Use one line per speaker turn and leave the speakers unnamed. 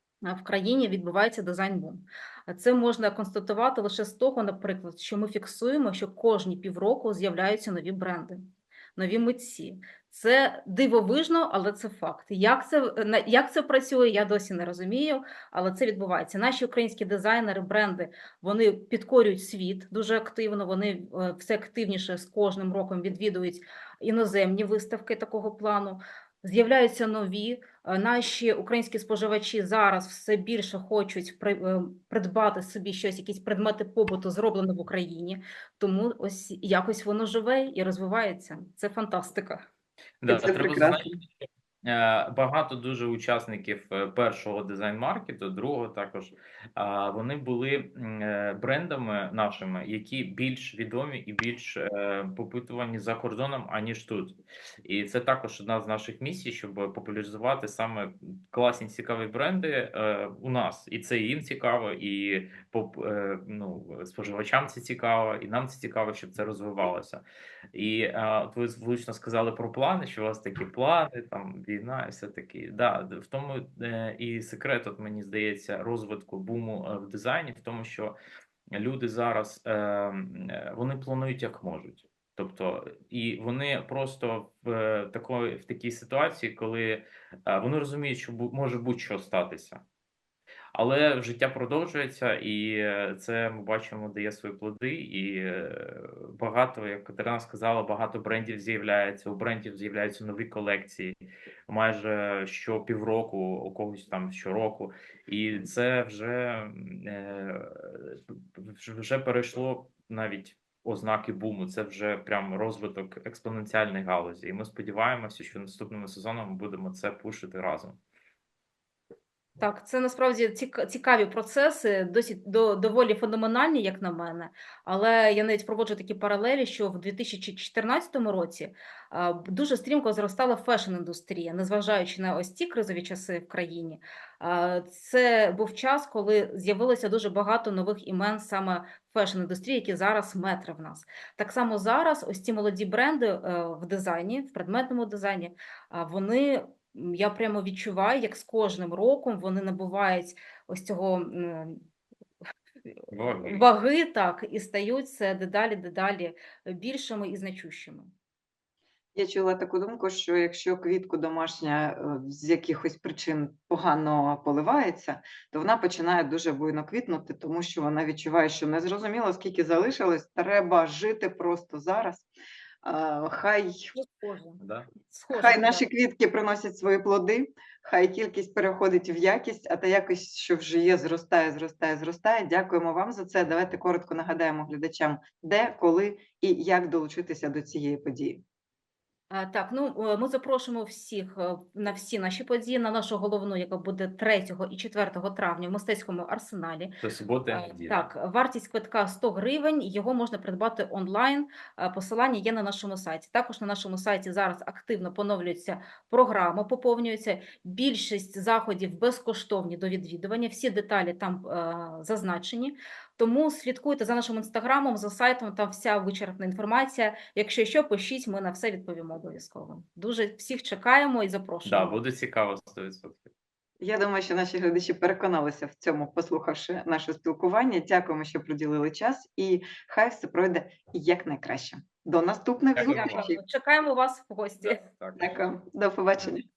в країні відбувається дизайн-бум. Це можна констатувати лише з того, наприклад, що ми фіксуємо, що кожні півроку з'являються нові бренди, нові митці. Це дивовижно, але це факт. Як це на- як це працює, я досі не розумію, але це відбувається. Наші українські дизайнери, бренди вони підкорюють світ дуже активно. Вони е, все активніше з кожним роком відвідують іноземні виставки такого плану. З'являються нові. Е, Наші українські споживачі зараз все більше хочуть при- е, придбати собі щось, якісь предмети побуту, зроблені в Україні. Тому ось якось воно живе і розвивається. Це фантастика.
Да,
це
треба
прекрасно.
Е, багато дуже учасників е, першого дизайн-маркету, другого також. Вони були е, брендами нашими, які більш відомі і більш попитувані за кордоном, аніж тут. І це також одна з наших місій, щоб популяризувати саме класні цікаві бренди у нас. І це їм цікаво, і ну, споживачам це цікаво, і нам це цікаво, щоб це розвивалося. І от ви влучно сказали про плани, що у вас такі плани, там війна, і все таки. Да, в тому е, і секрет, от мені здається, розвитку буму е, в дизайні, в тому, що люди зараз е, вони планують як можуть. Тобто, і вони просто в такої в такій ситуації, коли вони розуміють, що може будь-що статися. Але життя продовжується, і е, це ми бачимо, дає свої плоди. І е, багато, як Катерина сказала, багато брендів з'являється. У брендів з'являються нові колекції майже що півроку, у когось там щороку. І це вже, е, вже перейшло навіть ознаки буму. Це вже прям розвиток експоненціальної галузі. І ми сподіваємося, що наступними сезонами будемо це пушити разом.
Так, це насправді цікаві процеси, досить до, доволі феноменальні, як на мене. Але я навіть проводжу такі паралелі, що в 2014 році дуже стрімко зростала фешн-індустрія, незважаючи на ось ці кризові часи в країні. Це був час, коли з'явилося дуже багато нових імен саме фешн-індустрії, які зараз метри в нас. Так само зараз ось ці молоді бренди е, в дизайні, в предметному дизайні, вони я прямо відчуваю, як з кожним роком вони набувають ось цього
Ваги.
ваги, так, і стають все дедалі, дедалі більшими і значущими.
Я чула таку думку, що якщо квітку домашня е, з якихось причин погано поливається, то вона починає дуже буйно квітнути, тому що вона відчуває, що не зрозуміло, скільки залишилось, треба жити просто зараз. Хай
Да?
Хай наші квітки приносять свої плоди, хай кількість переходить в якість, а та якось, що вже є, зростає, зростає, зростає. Дякуємо вам за це. Давайте коротко нагадаємо глядачам, де, коли і як долучитися до цієї події.
Так, ну е, ми запрошуємо всіх е, на всі наші події, на нашу головну, яка буде 3 і 4 травня в мистецькому арсеналі.
Це субота
Е. Так, вартість квитка 100 гривень. Його можна придбати онлайн. Посилання є на нашому сайті. Також на нашому сайті зараз активно поновлюється програма, поповнюється. Більшість заходів безкоштовні до відвідування. Всі деталі там зазначені. Тому слідкуйте за нашим інстаграмом, за сайтом. Там вся вичерпна інформація. Якщо що, пишіть, ми на все відповімо обов'язково. Дуже всіх чекаємо і
Да, буде цікаво 100%.
Я думаю, що наші глядачі переконалися в цьому, послухавши наше спілкування. Дякуємо, що приділили час, і хай все пройде якнайкраще. До наступних зустрічей.
Чекаємо вас в гості.
Так.
Дякую, до побачення.